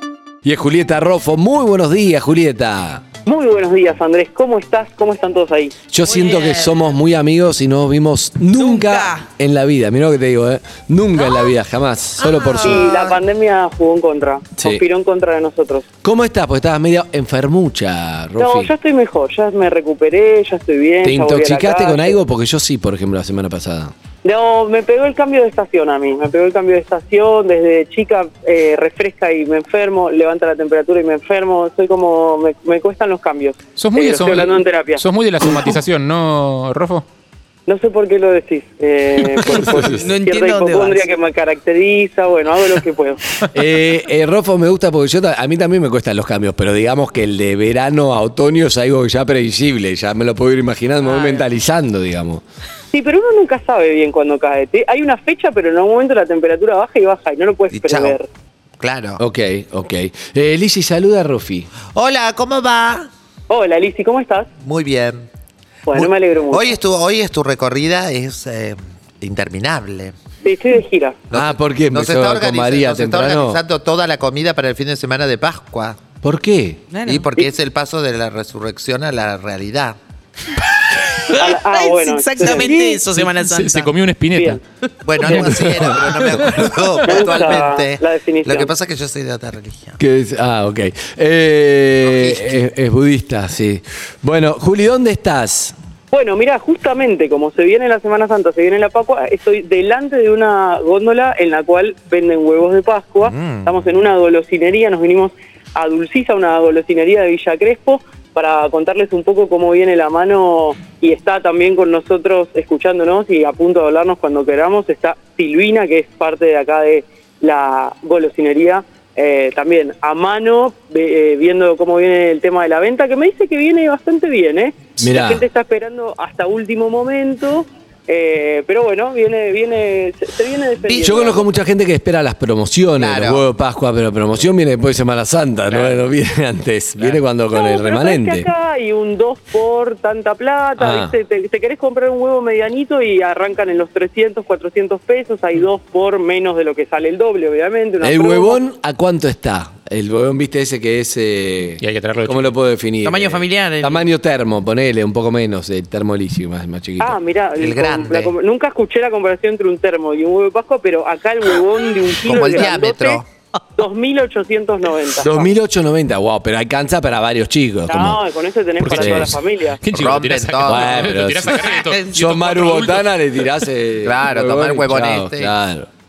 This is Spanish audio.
Y es Julieta Rofo. Muy buenos días, Julieta. Muy buenos días, Andrés. ¿Cómo estás? ¿Cómo están todos ahí? Yo siento que bien. somos muy amigos y no nos vimos nunca, Nunca. Ah. en la vida. Mirá lo que te digo, ¿eh? Nunca en la vida, jamás. Solo por Sí, su. la pandemia jugó en contra. Sí. Conspiró en contra de nosotros. ¿Cómo estás? Porque estabas media enfermucha, Rofi. No, ya estoy mejor. Ya me recuperé, ya estoy bien. ¿Te ya volví a la intoxicaste con calle. algo? Porque yo sí, por ejemplo, la semana pasada. No, me pegó el cambio de estación a mí. Me pegó el cambio de estación. Desde chica eh, refresca y me enfermo. Levanta la temperatura y me enfermo. Soy como... Me, me cuestan los cambios. Sos muy, Eh, de, lo estoy hablando en terapia. sos muy de la somatización, ¿no, Rofo? No sé por qué lo decís. eh, por- por cierta entiendo dónde hipocondria vas. que me caracteriza. Bueno, hago lo que puedo. Eh, eh, Rofo, me gusta porque yo ta- a mí también me cuestan los cambios, pero digamos que el de verano a otoño es algo ya previsible, ya me lo puedo ir imaginando, me voy mentalizando, digamos. Sí, pero uno nunca sabe bien cuándo cae. Te- Hay una fecha, pero en algún momento la temperatura baja y baja y no lo puedes Y chao. prever. Claro. Ok, ok. Eh, Lizzy, saluda a Rofi. Hola, ¿cómo va? Hola, Lizzy, ¿cómo estás? Muy bien. Bueno, Muy- me alegro mucho. Hoy es tu, hoy es tu recorrida, es eh, interminable. Sí, estoy de gira. Ah, ¿por qué Nos, empezó está, con organiza- María nos está temprano? organizando toda la comida para el fin de semana de Pascua. ¿Por qué? Y porque es el paso de la resurrección a la realidad. Ah, la- ah, bueno. Exactamente eso, Semana Santa. Se, se comió una espineta. Bien. Bueno, algo así era, pero no me acuerdo gusta puntualmente. la definición. Lo que pasa es que yo soy de otra religión. Que es- ah, ok. Eh, es, es budista, sí. Bueno, Juli, ¿dónde estás? Bueno, mira, justamente como se viene la Semana Santa, se viene la Pascua, estoy delante de una góndola en la cual venden huevos de Pascua. Estamos en una golosinería, nos vinimos a Dulcisa, una golosinería de Villa Crespo, para contarles un poco cómo viene la mano y está también con nosotros escuchándonos y a punto de hablarnos cuando queramos. Está Silvina, que es parte de acá de la golosinería. eh, también a mano, ve- eh, viendo cómo viene el tema de la venta, que me dice que viene bastante bien, ¿eh? Mirá. La gente está esperando hasta último momento, eh, pero bueno, viene, viene, se, se viene defendiendo. Yo conozco mucha gente que espera las promociones, Claro. los huevos de Pascua, pero promoción viene después de Semana Santa, ¿no? no viene antes, viene cuando con No, el pero sabés remanente. que acá hay un 2 por tanta plata, Ah. ¿viste? Te, te querés comprar un huevo medianito y arrancan en los 300, 400 pesos, hay dos por menos de lo que sale el doble, obviamente. una ¿El promo. huevón a cuánto está? El huevón, viste, ese que es... eh, Y hay que traerlo de ¿Cómo lo puedo definir? Tamaño Eh, familiar, el- Tamaño termo, ponele, un poco menos, el termo liso, más, más chiquito. Ah, mirá, El com- grande. la com- nunca escuché la comparación entre un termo y un huevo de pascua, pero acá el huevón de un kilo Como el de grandote, diámetro. 2.890. 2.890, wow, pero alcanza para varios chicos. como- No, con eso tenés Porque para sí. toda la familia. ¿Qué chico? Rompen Tirás a, todo. Bueno, pero lo Ah, tirás a sí. cargar y to- y Yo estos Maru cuatro adultos. Botana le tirás. eh, Claro, huevón tomar y huevón chao, este. Claro.